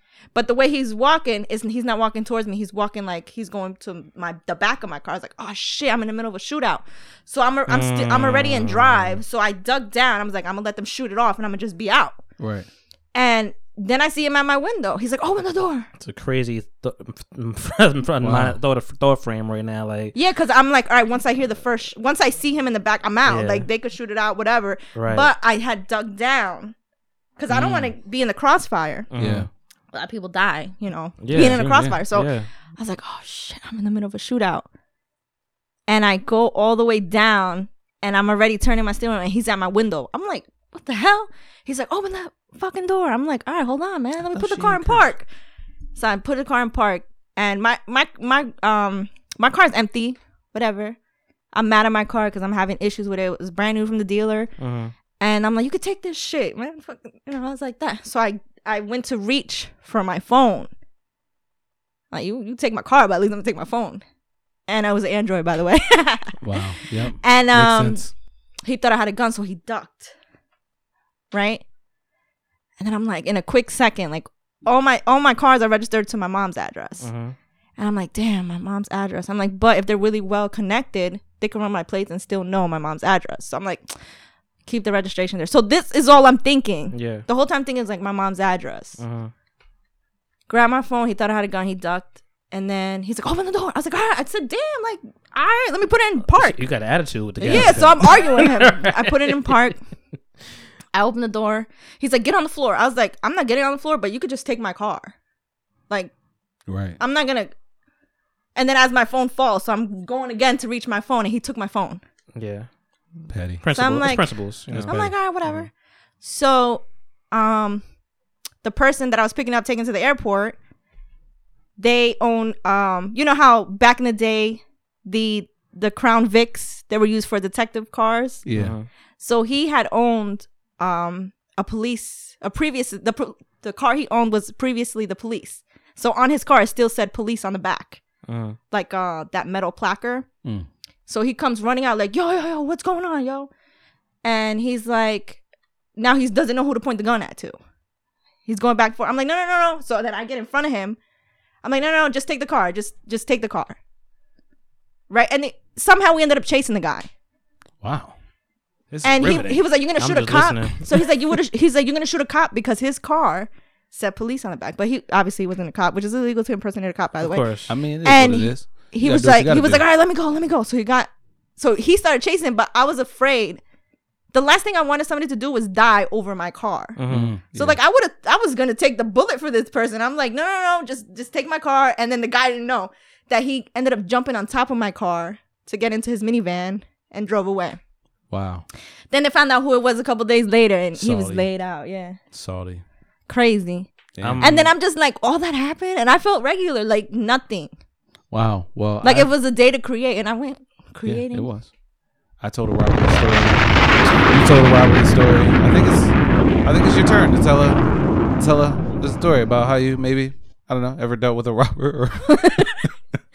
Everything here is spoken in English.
but the way he's walking is he's not walking towards me. He's walking like he's going to my the back of my car. I was like, oh shit, I'm in the middle of a shootout. So I'm a, I'm sti- I'm already in drive. So I dug down. I was like, I'm gonna let them shoot it off, and I'm gonna just be out. right. And then I see him at my window. He's like, open the door. It's a crazy th- line- thought, thought frame right now. Like, Yeah, because I'm like, all right, once I hear the first, once I see him in the back, I'm out. Yeah. Like, they could shoot it out, whatever. Right. Mm. But I had dug down because I don't want to be in the crossfire. mhm. Yeah. A lot of people die, you know, Yeah, being in a yeah, crossfire. So yeah. I was like, oh shit, I'm in the middle of a shootout. And I go all the way down and I'm already turning my steering wheel and he's at my window. I'm like, what the hell? He's like, open that fucking door. I'm like, all right, hold on, man. Let me put the car in park. So I put the car in park and my my my um my car's empty. Whatever. I'm mad at my car because I'm having issues with it. It was brand new from the dealer. Mhm. And I'm like, you could take this shit, man. Fuck, you know, I was like that. So I I went to reach for my phone. Like you, you take my car, but at least I'm gonna take my phone. And I was an Android, by the way. Wow. Yep. and um, Makes sense. he thought I had a gun, so he ducked. Right. And then I'm like, in a quick second, like all my all my cars are registered to my mom's address. Mhm. And I'm like, damn, my mom's address. I'm like, but if they're really well connected, they can run my plates and still know my mom's address. So I'm like, keep the registration there. So this is all I'm thinking. Yeah. The whole time thinking is like my mom's address. Mhm. Grabbed my phone. He thought I had a gun. He ducked. And then he's like, open the door. I was like, all right. I said, damn, like, all right, let me put it in park. You got attitude with the guy. Yeah, so I'm arguing with him. I put it in park. I open the door. He's like, get on the floor. I was like, I'm not getting on the floor, but you could just take my car. Like, Right. I'm not gonna. And then as my phone falls, so I'm going again to reach my phone, and he took my phone. yeah. Petty. Principles. it's like- principles. You know, That's it's I'm Right. like, all right, whatever. So, um, the person that I was picking up, taking to the airport, they own, um, you know how back in the day, the the Crown Vics they were used for detective cars. Yeah. So he had owned, um, a police, a previous the pol- the car he owned was previously the police. So on his car, it still said police on the back, Mhm. like uh that metal placard. Mm. So he comes running out like, yo, yo, yo, what's going on, yo? And he's like, now he doesn't know who to point the gun at to. He's going back and forth. I'm like, no, no, no, no. So then I get in front of him. I'm like, no, no, no, just take the car. Just just take the car. Right? And it, somehow we ended up chasing the guy. Wow. This is and he, riveting. he was like, You're gonna I'm shoot a just cop. listening. So he's like, You would he's like, You're gonna shoot a cop because his car said police on the back. But he obviously wasn't a cop, which is illegal to impersonate a cop, by the Of way course. I mean, it is and what it he- is. You he gotta was do what you like he gotta was do. like all right let me go let me go so he got so he started chasing him, but i was afraid the last thing i wanted somebody to do was die over my car Mm, so yeah. like i would have i was gonna take the bullet for this person i'm like no no no just just take my car and then the guy didn't know that he ended up jumping on top of my car to get into his minivan and drove away wow, then they found out who it was a couple days later and he was Sorry. laid out yeah salty. crazy Damn. and then i'm just like all that happened and i felt regular like nothing wow. Well, like I- it was a day to create and i went yeah, creating it was. I told a robbery story. You told a robbery story. I think it's. I think it's your turn to tell a tell a the story about how you maybe I don't know ever dealt with a robber. Or,